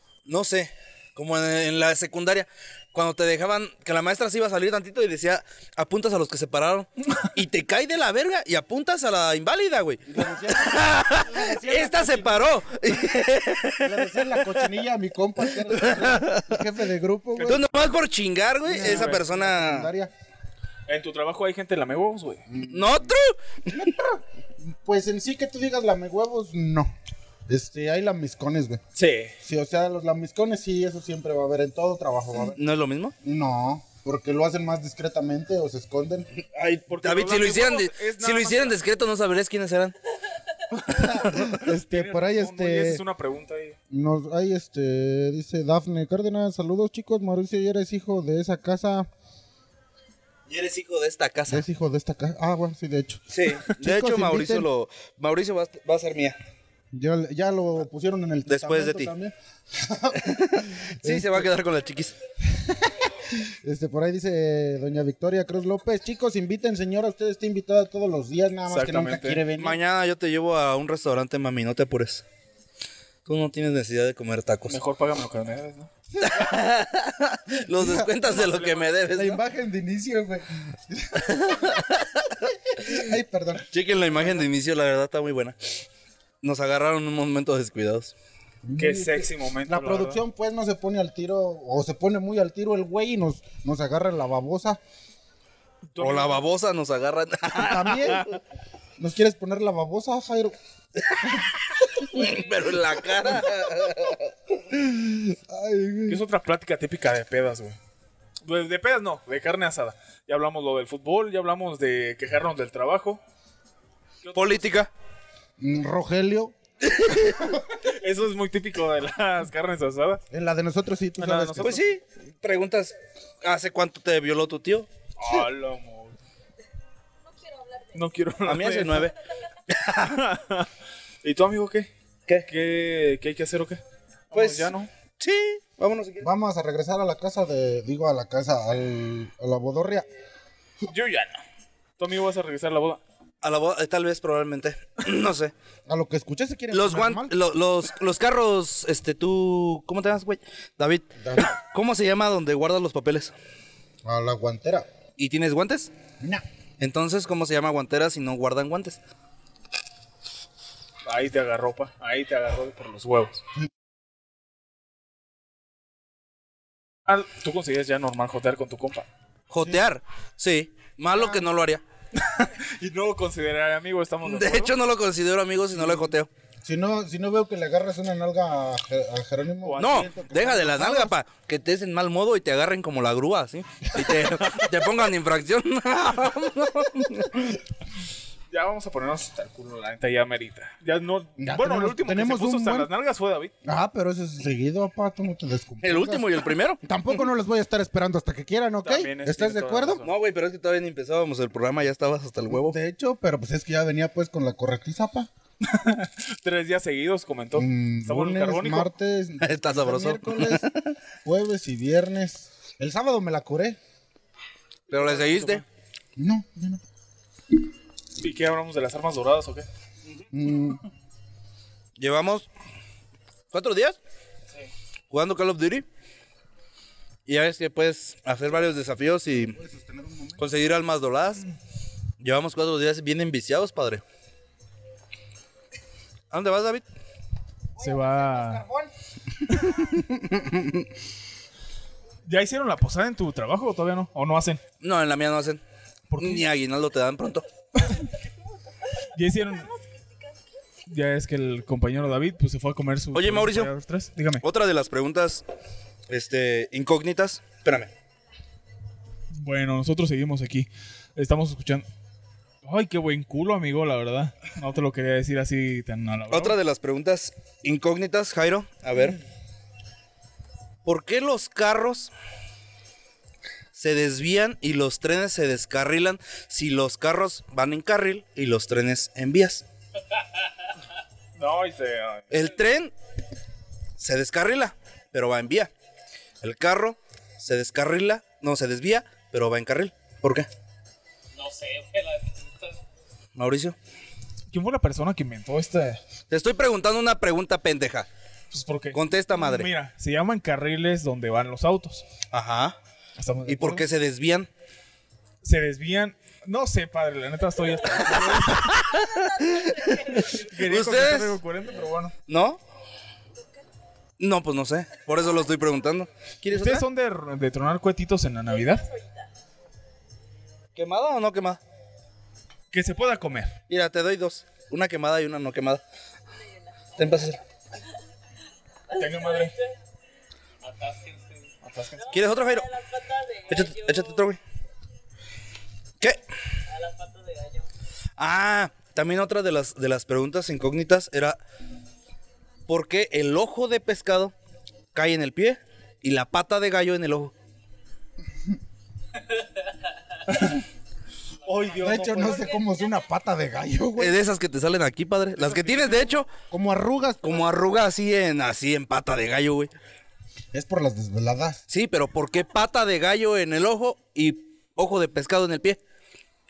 no sé, como en, en la secundaria, cuando te dejaban, que la maestra se iba a salir tantito y decía, apuntas a los que se pararon, y te cae de la verga y apuntas a la inválida, güey. Le decía- le decía- Esta se paró. Le decía la cochinilla a mi compa, que era el jefe de grupo, güey. Entonces, nomás por chingar, güey, esa güey. persona... secundaria. En tu trabajo hay gente lame huevos, güey. ¿No, otro? Pues en sí que tú digas lamehuevos, no. Este, hay lamiscones, güey. Sí. Sí, o sea, los lamiscones sí, eso siempre va a haber en todo trabajo, va a haber. ¿No es lo mismo? No, porque lo hacen más discretamente o se esconden. Porque David, los si lo hicieran, lame huevos de- es nada si lo más- hicieran discreto, no sabrías quiénes eran. Este, por ahí No, no, y esa este es una pregunta ahí. nos ahí este dice Dafne Cárdenas, saludos chicos, Mauricio, ya eres hijo de esa casa, Y eres hijo de esta casa. es hijo de esta casa. Ah, bueno, sí, de hecho. Sí, de hecho, Chicos, Mauricio inviten. lo... Mauricio va a- va a ser mía. Ya, ya lo pusieron en el Después de testamento ti. también. Sí, se va a quedar con las chiquis. Este, por ahí dice eh, doña Victoria Cruz López, chicos, inviten, señora, usted está invitada todos los días, nada más que nunca Exactamente. quiere venir. Mañana yo te llevo a un restaurante, mami, no te apures. Tú no tienes necesidad de comer tacos. Mejor págame lo que me debes, ¿no? Los descuentas de lo que me debes. La ¿no? imagen de inicio, güey. Ay, perdón. Chequen la imagen de inicio, la verdad está muy buena. Nos agarraron un momento descuidados. Qué sexy momento. La verdad. producción, pues, no se pone al tiro, o se pone muy al tiro el güey y nos, nos agarra la babosa. Tú, O la babosa nos agarran. También. ¿Nos quieres poner la babosa, Jairo? Pero en la cara. Ay, güey. que es otra plática típica de pedas, güey. Pues, De, de pedas no, de carne asada. Ya hablamos lo del fútbol, ya hablamos de quejarnos del trabajo. Política. Mm, Rogelio, Eso es muy típico de las carnes asadas. en la de nosotros sí, tú En la de sabes. que- Pues nosotros. sí, preguntas, ¿hace cuánto te violó tu tío? Ah, Hola, amor. No quiero hablar A de mí hace eso. nueve. ¿Y tu amigo qué? ¿Qué? ¿Qué, qué hay que hacer o qué? Pues- Pues ya no. Sí, vámonos. si quieres. Vamos a regresar a la casa de, digo, a la casa, al- a la bodorria. Yo ya no. Tu amigo vas a regresar a la boda. A la boda, eh, tal vez, probablemente. No sé. A lo que escuché se quieren Los, poner guan- lo- los, los carros, este, tú... ¿Cómo te llamas, güey? David. mal. ¿Cómo se llama donde guardas los papeles? A la guantera. ¿Y tienes guantes? No. Entonces, ¿cómo se llama guantera si no guardan guantes? Ahí te agarró, pa. Ahí te agarró por los huevos. Ah, Tú conseguías ya normal jotear con tu compa. Jotear. Sí. Malo que no lo haría. Y no lo consideraré amigo, estamos de, De acuerdo? hecho, no lo considero amigo si no lo joteo. Si no, si no veo que le agarras una nalga a, Ge- a Jerónimo. O a- No, siento que- deja de la nalga, pa. Que te en mal modo y te agarren como la grúa, ¿sí? Y te, te pongan infracción. Ya vamos a ponernos hasta el culo, la neta ya merita. Ya no. Ya bueno, tenemos- el último que se tenemos puso un hasta buen- las nalgas fue David. Ah, pero eso es seguido, papá, tú no te descompongas. El último y el primero. Tampoco no los voy a estar esperando hasta que quieran, ¿ok? También es ¿Estás de cierto, acuerdo? razón. No, güey, pero es que todavía ni empezábamos el programa, ya estabas hasta el huevo. De hecho, pero pues es que ya venía pues con la corretiza, pa. Tres días seguidos comentó. Mm, Sabor lunes, carbónico. martes, Está sabroso. miércoles, jueves y viernes. El sábado me la curé. Pero le seguiste. No, ya no. ¿Y qué hablamos de las armas doradas o qué? Mm, Llevamos cuatro días jugando Call of Duty. Y ya ves que puedes hacer varios desafíos y conseguir almas doradas. Llevamos cuatro días bien enviciados, padre. ¿A dónde vas, David? Se va. ¿Ya hicieron la posada en tu trabajo o todavía no? ¿O no hacen? No, en la mía no hacen. Ni aguinaldo te dan pronto. Ya hicieron. Ya es que el compañero David pues, se fue a comer su. Oye, Mauricio. Ostras, Dígame. Otra de las preguntas este, incógnitas. Espérame. Bueno, nosotros seguimos aquí. Estamos escuchando. Ay, qué buen culo, amigo, la verdad. No te lo quería decir así tan a la brava. Otra de las preguntas incógnitas, Jairo. A ver. Mm. ¿Por qué los carros se desvían y los trenes se descarrilan si los carros van en carril y los trenes en vías? No, y se. ay. El tren se descarrila, pero va en vía. El carro se descarrila, no se desvía, pero va en carril. ¿Por qué? No sé, güey, la neta. Mauricio. ¿Quién fue la persona que inventó este? Te estoy preguntando una pregunta pendeja. Pues porque. Contesta, madre. Mira, se llaman carriles donde van los autos. Ajá. Estamos de ¿Y por acuerdo. qué se desvían? Se desvían. No sé, padre, la neta estoy hasta. Quería contestar ¿Ustedes? algo coherente, pero bueno. ¿No? No, pues no sé. Por eso lo estoy preguntando. ¿Quieres ¿Ustedes otra? son de, de tronar cuetitos en la Navidad? ¿Quemada o no quemada? Que se pueda comer. Mira, te doy dos. Una quemada y una no quemada. Ten pasas. Tenga madre. Atásquense. ¿Quieres otro, Jairo? A las patas de gallo. Échate, échate otro, güey. ¿Qué? A las patas de gallo. Ah, también otra de las, de las preguntas incógnitas era ¿por qué el ojo de pescado cae en el pie y la pata de gallo en el ojo? Ay, Dios. de hecho, no sé cómo es una pata de gallo, Eh, güey. De esas que te salen aquí, padre. Las que tienes, de hecho, Como arrugas. como arruga así en, así en pata de gallo, güey. Es por las desveladas. Sí, pero ¿por qué pata de gallo en el ojo y ojo de pescado en el pie?